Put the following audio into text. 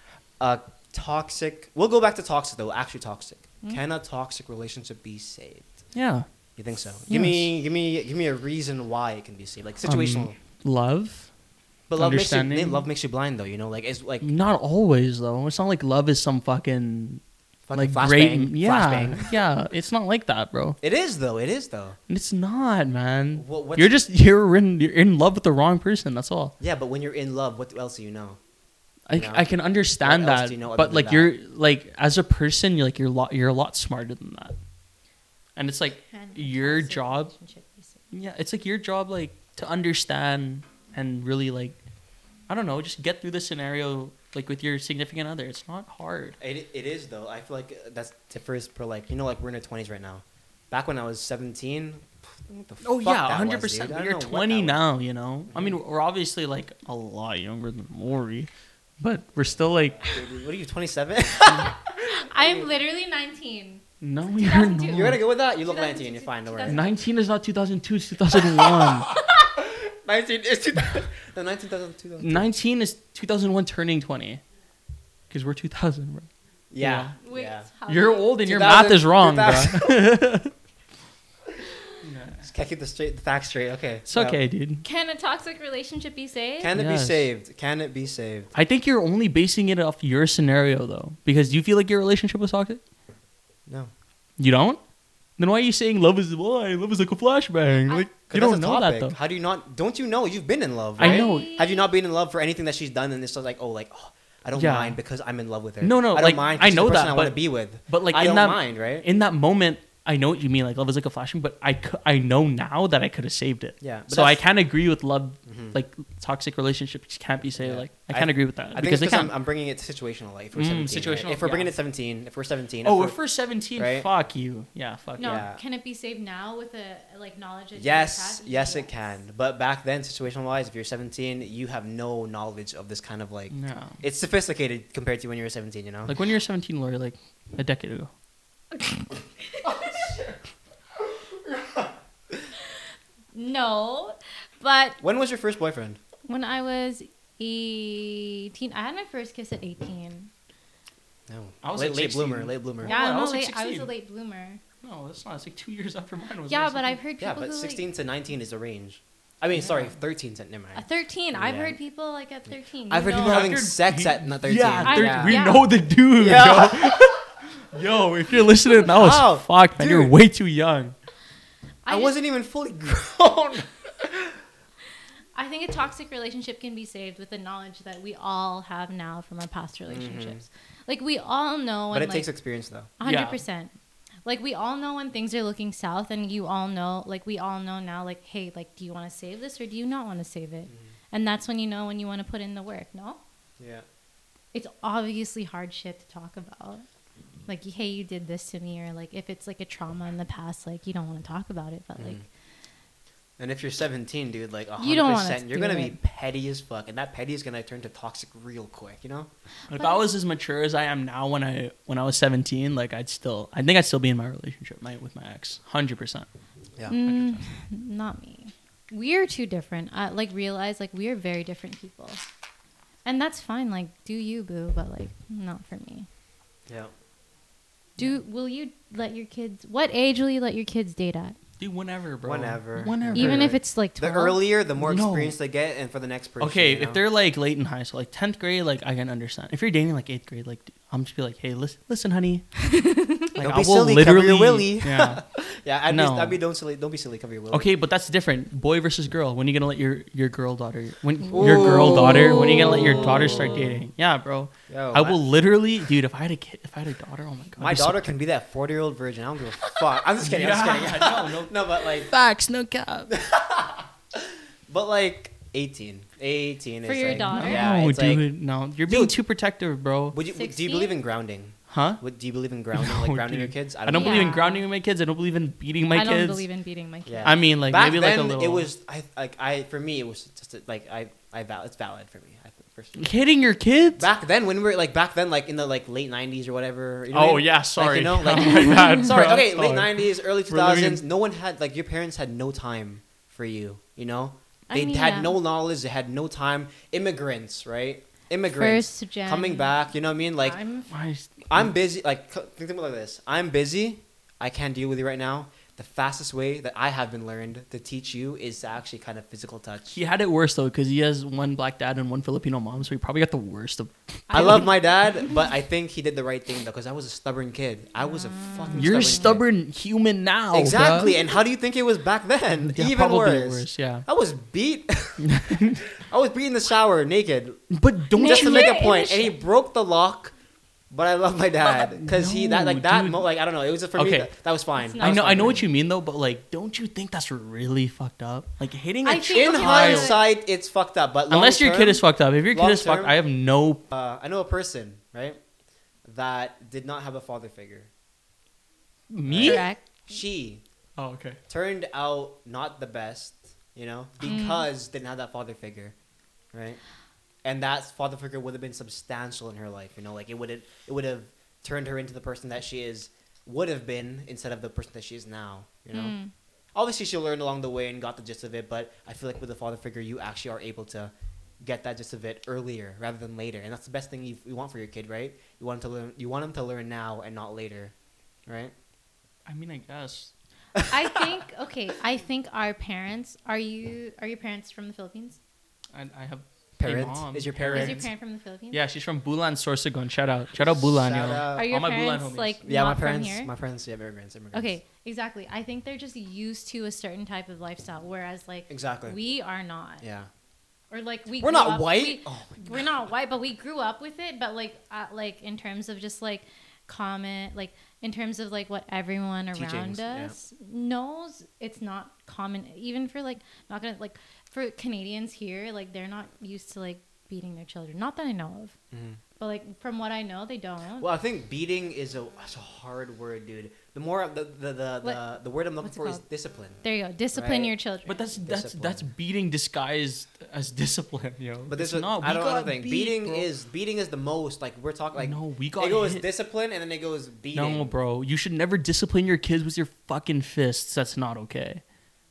a toxic, we'll go back to toxic though, actually toxic. Hmm? Can a toxic relationship be saved? Yeah. You think so? Give me, give me, give me a reason why it can be saved, like situational. Um, love. but love makes you, understanding. Mm, love makes you blind, though. You know, like it's like Not always though. It's not like love is some fucking fucking like flashbang, great. Yeah, flashbang. yeah. It's not like that, bro. It is though. It is though. It's not, man. Wha- what's- you're just you're in you're in love with the wrong person. That's all. Yeah, but when you're in love, what else do you know? I, Yeah. I can understand What else that, do you know other but than like that? you're like as a person, you're like you're a lot you're a lot smarter than that, and it's like And your toxic job. relationship, you said. Yeah, it's like your job like to understand and really like I don't know, just get through the scenario like with your significant other. It's not hard. It, it is though. I feel like that's differs for like you know like we're in our twenties right now. Back when I was seventeen. what the Oh fuck yeah, that hundred was, dude. percent. I don't know You're what that twenty was. now, you know. I mean, we're obviously like a lot younger than Lori, but we're still like Dude, What are you? Twenty seven? I'm literally 19. no, you're 2002. not. You're gonna go with that? You look nineteen. 2000, You're fine. Don't worry. 2000. Nineteen is not two thousand two. It's two thousand one. Nineteen is two thousand. No, nineteen thousand two thousand. Nineteen is two thousand one turning twenty, because we're two thousand. Bro. Yeah. Wait, yeah. how You're old. old and your math is wrong, bro. 2000. Just can't keep the straight the facts straight. Okay. It's yeah. okay, dude. Can a toxic relationship be saved? Can it Yes. be saved? Can it be saved? I think you're only basing it off your scenario though, because do you feel like your relationship was toxic? No. You don't. Then why are you saying love is why love is like a flashbang? Like you 'Cause that's don't a know that topic. though. How do you not? Don't you know? You've been in love. I Right? know. Have you not been in love for anything that she's done? And it's just like, oh, like oh, I don't Yeah. mind because I'm in love with her. No, no, I don't like, mind. I 'cause she's know the person that, I want but- to be with. But like I in don't that mind, right? in that moment, I know what you mean. Like love is like a flashing, but I cou- I know now that I could have saved it. Yeah, but So I that's- Mm-hmm. can agree with love. Like toxic relationships can't be saved. Yeah. Like I can I- not agree with that I think because it's they because I'm, can't. I'm bringing it to situational life. If we're, Mm, 17, right? situational, if we're bringing yeah. it 17, if we're 17, oh, if we're we're- first seventeen. right? Fuck you. Yeah. Fuck. No, you. Yeah. can it be saved now with a like knowledge? that you Yes, have? yes, it can. But back then, situational wise, if you're 17, you have no knowledge of this kind of like. No. It's sophisticated compared to when you were 17, you know? Like when you were seventeen, Lori, like a decade ago. No, but when was your first boyfriend? when I was eighteen, I had my first kiss at eighteen. No. I was late, like late 16. bloomer, late bloomer. Yeah, I I'm a was like late, I was a 16. late bloomer. No, that's not. It's like two years after mine was. Yeah, but I've heard people Yeah, but who 16 to 19 is the range. I mean, sorry, 13 to. Never like at mind. thirteen. I've Yeah. heard people like at thirteen. I've heard you know, people having After- sex at not 13. Yeah, I- thir- yeah. we Yeah. know the dude, Yeah. yo. Yo, if you're listening, that was Oh, fucked, man. You're dude. way too young. I, just- wasn't even fully grown. I think a toxic relationship can be saved with the knowledge that we all have now from our past relationships. Like we all know, Mm-hmm. but and, it takes like, experience, though. a hundred Yeah. percent. Like we all know when things are looking south, and you all know, like we all know now, like hey, like do you want to save this or do you not want to save it? Mm-hmm. And that's when you know when you want to put in the work. No, Yeah. it's obviously hard shit to talk about. Like hey, you did this to me, or like if it's like a trauma in the past, like you don't want to talk about it, but like And if you're 17, dude, like 100%, You you don't wanna are do going to it. be petty as fuck. And that petty is going to turn to toxic real quick, you know? If I was as mature as I am now, when I when I was 17, like I'd still, I think I'd still be in my relationship, my with my ex, hundred percent. Yeah. Mm, not me. We're too different. I, like realize like we are very different people, and that's fine. Like do you boo, but like not for me. Yeah. Do will you let your kids? What age will you let your kids date at? Dude, whenever, bro. Whenever. Whenever. Even if it's like The twelve. earlier, the more No. experience they get, and for the next person. Okay, you know? if they're like late in high school, like tenth grade, like I can understand. If you're dating like eighth grade, like dude, I'm just be like, hey, listen, listen, honey. Like, Don't be silly, cover your willy. yeah. yeah, I'd No. be, I'd be don't silly, don't be silly, cover your will. Okay, but that's different. Boy versus girl. When are you gonna let your your girl daughter when your girl daughter when are you gonna let your daughter start dating? Yeah, bro. Yo, I will literally, dude. If I had a kid, if I had a daughter, oh my god. Oh, My I'd be so- daughter can be that forty-year-old virgin. I don't give a fuck. I'm just kidding. I'm just kidding. Yeah, no, no. no, but like, Facts, no cap. but like, eighteen. Eighteen For is your like, daughter? Yeah, no, it's dude. like, no, you're being Dude. too protective, bro. would you do you 16? believe in grounding? Huh? Would do you believe in grounding, like No, grounding your dude. kids? I don't know. believe in Yeah. grounding my kids. I don't believe in beating my I kids. don't believe in beating my kids. Yeah. I mean, like Back maybe then, like a little. it was. I like I for me it was just like I I val- it's valid for me. I, first, hitting your kids. back then when we were like back then like in the like late 90s or whatever you know what I oh mean? yeah, Like, sorry. you know like Oh my God, sorry bro, okay sorry. late 90s early We're living 2000s no one had like your parents had no time for you you know I they mean, had yeah. no knowledge they had no time immigrants right immigrants First gen. coming back you know what i mean like I'm, I'm, Why is- busy like c- think of it like this i'm busy i can't deal with you right now the fastest way that i have been learned to teach you is to actually kind of physical touch He had it worse though, because he has one black dad and one Filipino mom, so he probably got the worst of. I love my dad, but I think he did the right thing though, because I was a stubborn kid. I was a fucking. You're a kid. stubborn human now. bruh. Exactly, and how do you think it was back then? Yeah, Even probably worse. Yeah. I was beat. I was beat in the shower naked But don't just to you- make Yeah, a it point, was- and he broke the lock. But I love my dad because he that No, like that dude. mo- like I don't know. It was for me Okay. that, that was fine. It's That I was know, fine I know for what me. you mean though, but like, don't you think that's really fucked up? Like hitting a I chick, think- In Yeah. hindsight, it's fucked up. But unless your kid long-term- is fucked up. If your kid long is fucked, term- I have no. uh, I know a person right that did not have a father figure. Me? correct. She Oh, okay. turned out not the best, you know, because didn't have that father figure, right? And that father figure would have been substantial in her life, you know, like it would have it would have turned her into the person that she is would have been instead of the person that she is now, you know. Mm. Obviously, she learned along the way and got the gist of it, but I feel like with the father figure, you actually are able to get that gist of it earlier rather than later, and that's the best thing you, you want for your kid, right? You want 'em to learn, you want them to learn now and not later, right? I mean, I guess. I think okay. I think our parents. Are you? Are your parents from the Philippines? I, I have. Parent is your Is parent. your parent from the Philippines? Yeah, she's from Bulan, Sorsogon. Shout out, shout out Bulan, Shout yo. out. Are your all my Bulan parents homies. like Yeah, not my parents. from here? My parents, yeah, immigrants, immigrants. Okay, exactly. I think they're just used to a certain type of lifestyle, whereas like Exactly. we are not, yeah. or like we We're grew not up- white? We, Oh we're not white, but we grew up with it. But like, uh, like in terms of just like common, like in terms of like what everyone around Teachings, yeah. us knows it's not common even for like not gonna like for canadians here like they're not used to like beating their children not that i know of Mm-hmm. but like from what i know they don't Well, I think beating is a, it's a hard word, dude. The more the the the, the, What- the word I'm looking what's it for is called? discipline. there you go discipline Right. your children But that's that's Discipline. that's beating disguised as discipline, yo. But this It's is not. I We don't know got the thing. beat, beating bro. is beating is the most. Like we're talking like No, we got it goes hit. discipline and then it goes beating. no, bro. You should never discipline your kids with your fucking fists. That's not okay.